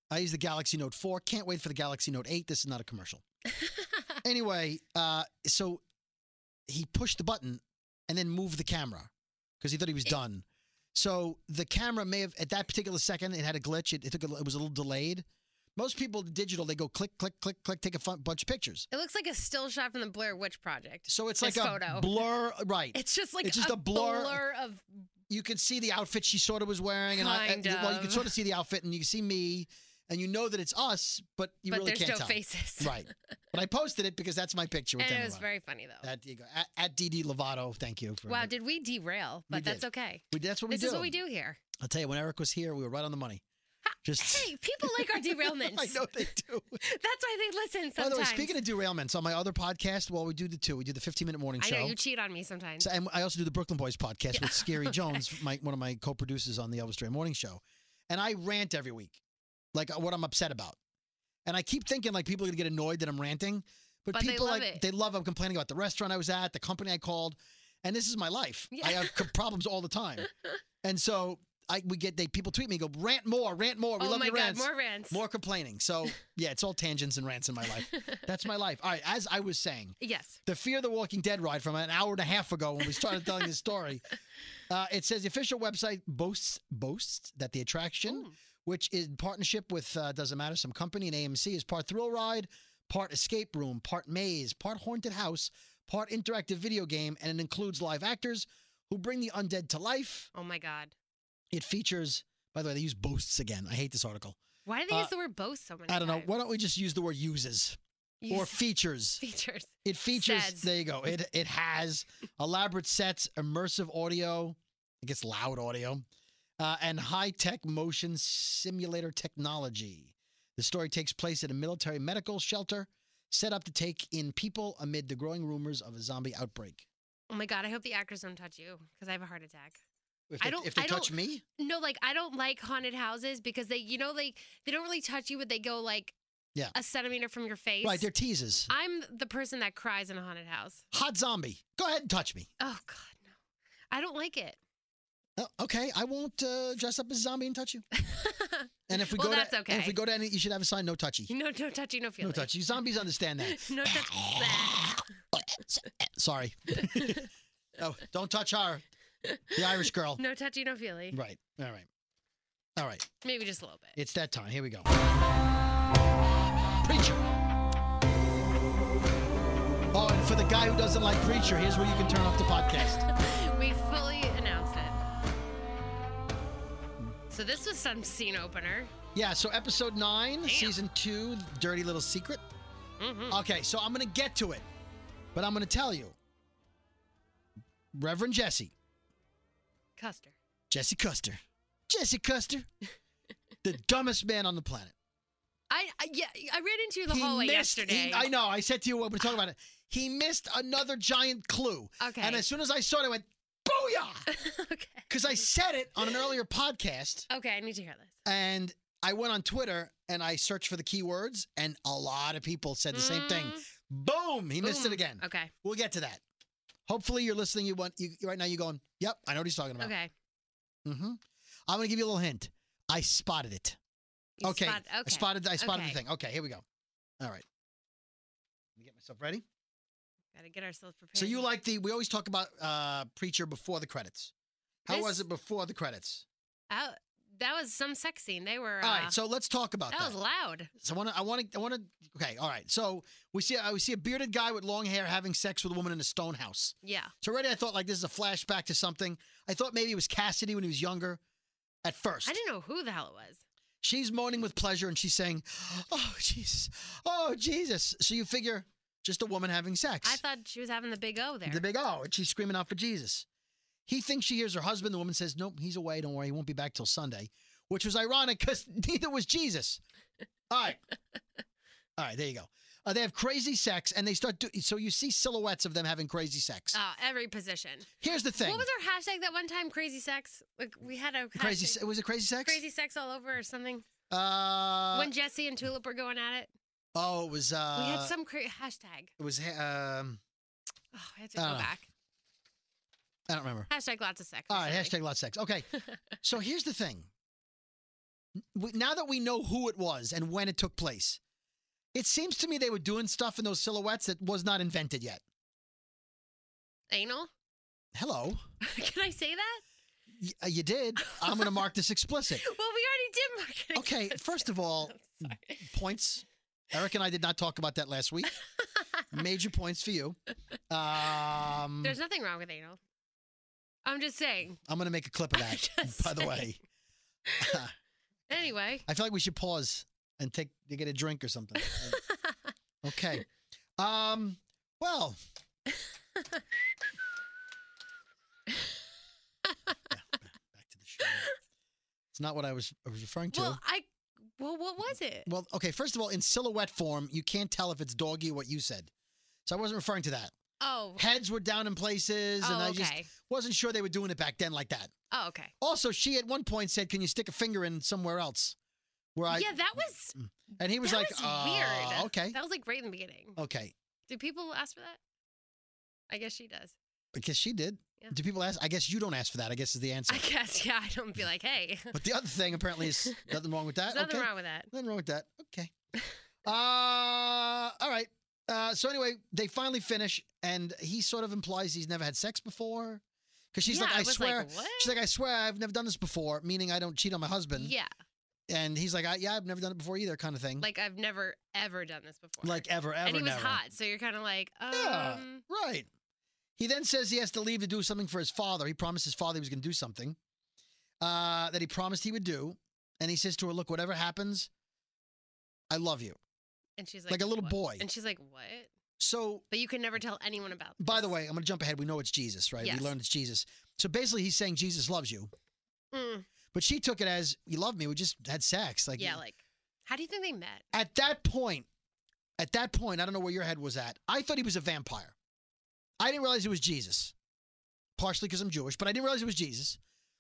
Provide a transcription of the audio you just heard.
I use the Galaxy Note 4. Can't wait for the Galaxy Note 8. This is not a commercial. anyway, uh, so he pushed the button and then moved the camera because he thought he was It- done. So the camera may have, at that particular second, it had a glitch. It, it took a, it was a little delayed. Most people digital, they go click, click, click, click, take a fun, bunch of pictures. it looks like a still shot from the Blair Witch Project. So it's This like a photo. blur, right? It's just like It's just a blur- blur, of you could see the outfit she sort of was wearing, and I, Kind and- well, you could of. sort of see the outfit, and you can see me, and you know that it's us, but you but really there's can't no tell. faces. Right. But I posted it because that's my picture with And Demi it was Lovato. very funny though. That you go. At, at DD Lovato, thank you. For wow, did we derail? We But that's did. okay. we, that's what we this do. is what we do here. I'll tell you, when Eric was here, we were right on the money. Just Hey, people like our derailments. I know they do. That's why they listen By sometimes. the way, speaking of derailments, on my other podcast, well, we do the two. We do the 15 minute morning I show. know you cheat on me sometimes. So, and I also do the Brooklyn Boys podcast Yeah, with Scary Jones, my, one of my co-producers on the Elvis Duran Morning Show, and I rant every week, like uh, what I'm upset about, and I keep thinking like people are gonna get annoyed that I'm ranting, but, But they people love like it. they love I'm complaining about the restaurant I was at, the company I called, and this is my life. I Yeah. have co- problems all the time, and so I we get they people tweet me go rant more, rant more. We oh love my your god, rants. more rants. more complaining. So, yeah, it's all tangents and rants in my life. That's my life. All right, as I was saying, yes. the Fear the Walking Dead ride from an hour and a half ago when we started telling this story. Uh, it says the official website boasts boasts that the attraction, Ooh. which is in partnership with uh, doesn't matter some company and AMC, is part thrill ride, part escape room, part maze, part haunted house, part interactive video game, and it includes live actors who bring the undead to life. Oh my god. It features, by the way, they use boasts again. I hate this article. Why do they Uh, use the word boast so many I don't know. times? Why don't we just use the word uses You or said features? features. It features. Says. There you go. It it has elaborate sets, immersive audio. I guess loud audio, uh, and high tech motion simulator technology. The story takes place at a military medical shelter set up to take in people amid the growing rumors of a zombie outbreak. Oh my god, I hope the actors don't touch you because I have a heart attack. If I they, don't- if they I don't- touch me, No, like I don't like haunted houses because they, you know, like they don't really touch you, but they go like Yeah. a centimeter from your face. right? They're teases. I'm the person that cries in a haunted house. Hot zombie. Go ahead and touch me. Oh God, no, I don't like it. Oh, okay, I won't uh, dress up as a zombie and touch you. And if we Well, go, to- that's and if okay. we go to any, you should have a sign: no touchy, no, no touching, no no feeling. touchy. Zombies understand that. no touch. Bleh. Sorry. oh, don't touch her. The Irish girl. No touchy, no feely. Right. All right. All right. Maybe just a little bit. It's that time. Here we go. Preacher. Oh, and for the guy who doesn't like Preacher, here's where you can turn off the podcast. We fully announced it. So this was some scene opener. Yeah, so episode nine, Damn. season two, Dirty Little Secret. Mhm. Okay, so I'm going to get to it, but I'm going to tell you Reverend Jesse, Custer. Jesse Custer, Jesse Custer, the dumbest man on the planet. I, I yeah, I ran into you in the He hallway missed- he- yesterday. I know. I said to you, we're talking about it. He missed another giant clue. Okay. And as soon as I saw it, I went, booyah! okay. Because I said it on an earlier podcast, Okay, I need to hear this. and I went on Twitter and I searched for the keywords, and a lot of people said the same thing. Mm, Boom! He missed it boom. again. Okay. We'll get to that. Hopefully, you're listening. You want you right now. You're going. Yep, I know what he's talking about. Okay. Mm-hmm. I'm gonna give you a little hint. I spotted it. You okay. spot- I spotted. I spotted Okay. the thing. Okay. Here we go. All right. Let me get myself ready. Gotta get ourselves prepared. So you like the? We always talk about uh, preacher before the credits. How was This- it before the credits? out Oh, that was some sex scene. They were. All uh, right, so let's talk about that, that. was loud. So I want to, I want to, I want to. Okay, all right. So we see, uh, we see a bearded guy with long hair having sex with a woman in a stone house. Yeah. So already, I thought like this is a flashback to something. I thought maybe it was Cassidy when he was younger. At first, I didn't know who the hell it was. she's moaning with pleasure and she's saying, "Oh Jesus, oh Jesus." So you figure just a woman having sex. I thought she was having the big O there. The big O, and she's screaming out for Jesus. He thinks she hears her husband. The woman says, Nope, he's away. Don't worry. He won't be back till Sunday, which was ironic because neither was Jesus. All right. All right, there you go. Uh, they have crazy sex, and they start do- so you see silhouettes of them having crazy sex. Oh, every position. Here's the thing. What was our hashtag that one time? Crazy sex. Like we had a hashtag, crazy se- was it crazy sex? crazy sex all over or something. Uh, when Jesse and Tulip were going at it, oh, it was uh, we had some cra- hashtag. it was ha- um, Oh, I have to I go don't know. back. I don't remember. Hashtag lots of sex. uh, All right, Sorry. hashtag lot sex. Okay, so here's the thing. N- we- Now that we know who it was and when it took place, it seems to me they were doing stuff in those silhouettes that was not invented yet. Anal? Hello, Can I say that? Y- uh, you did. I'm going to mark this explicit. Well, we already did market. Okay, first of all, mm-hmm. points. Eric and I did not talk about that last week. Major points for you. Um, There's nothing wrong with anal. I'm just saying. I'm going to make a clip of I'm that. just By the saying. way, Anyway, I feel like we should pause and take to get a drink or something. Okay. Um. Well. Back to the show. It's not what I was I was referring to. well, Well, I. Well, what was it? okay. First of all, in silhouette form, you can't tell if it's doggy or what you said. So I wasn't referring to that. Oh. Heads were down in places, and Oh, I just okay. wasn't sure they were doing it back then like that. Oh, okay. Also, she at one point said, "Can you stick a finger in somewhere else?" Where I yeah, that was. and he was that like, was "Uh, weird. okay, That was like right in the beginning. okay." Do people ask for that? I guess she does. Because she did. Yeah. Do people ask? I guess you don't ask for that. I guess is the answer. I guess. Yeah, I don't be like, hey, But the other thing apparently is nothing wrong with that. there's nothing okay. wrong with that. Nothing wrong with that. Okay. Uh all right. Uh so anyway, they finally finish and he sort of implies he's never had sex before. Cause she's yeah, like, I, was swear Like, what? she's like, I swear I've never done this before, meaning I don't cheat on my husband. yeah, And he's like, I, yeah, I've never done it before either, kind of thing. like I've never ever done this before. Like, ever, ever. and he was never. hot, so you're kind of like, um, Yeah. Right. He then says he has to leave to do something for his father. He promised his father he was going to do something uh, that he promised he would do. And he says to her, Look, whatever happens, I love you. and she's like, Like, a little "What?" boy. and she's like, what? So, But you can never tell anyone about. by the this. way, I'm going to jump ahead. We know it's Jesus, right? Yes. We learned it's Jesus. So basically, he's saying Jesus loves you. Mm, But she took it as, You love me. We just had sex. Like, yeah, like, how do you think they met? at that point, at that point, I don't know where your head was at. I thought he was a vampire. I didn't realize it was Jesus, partially because I'm Jewish, but I didn't realize it was Jesus.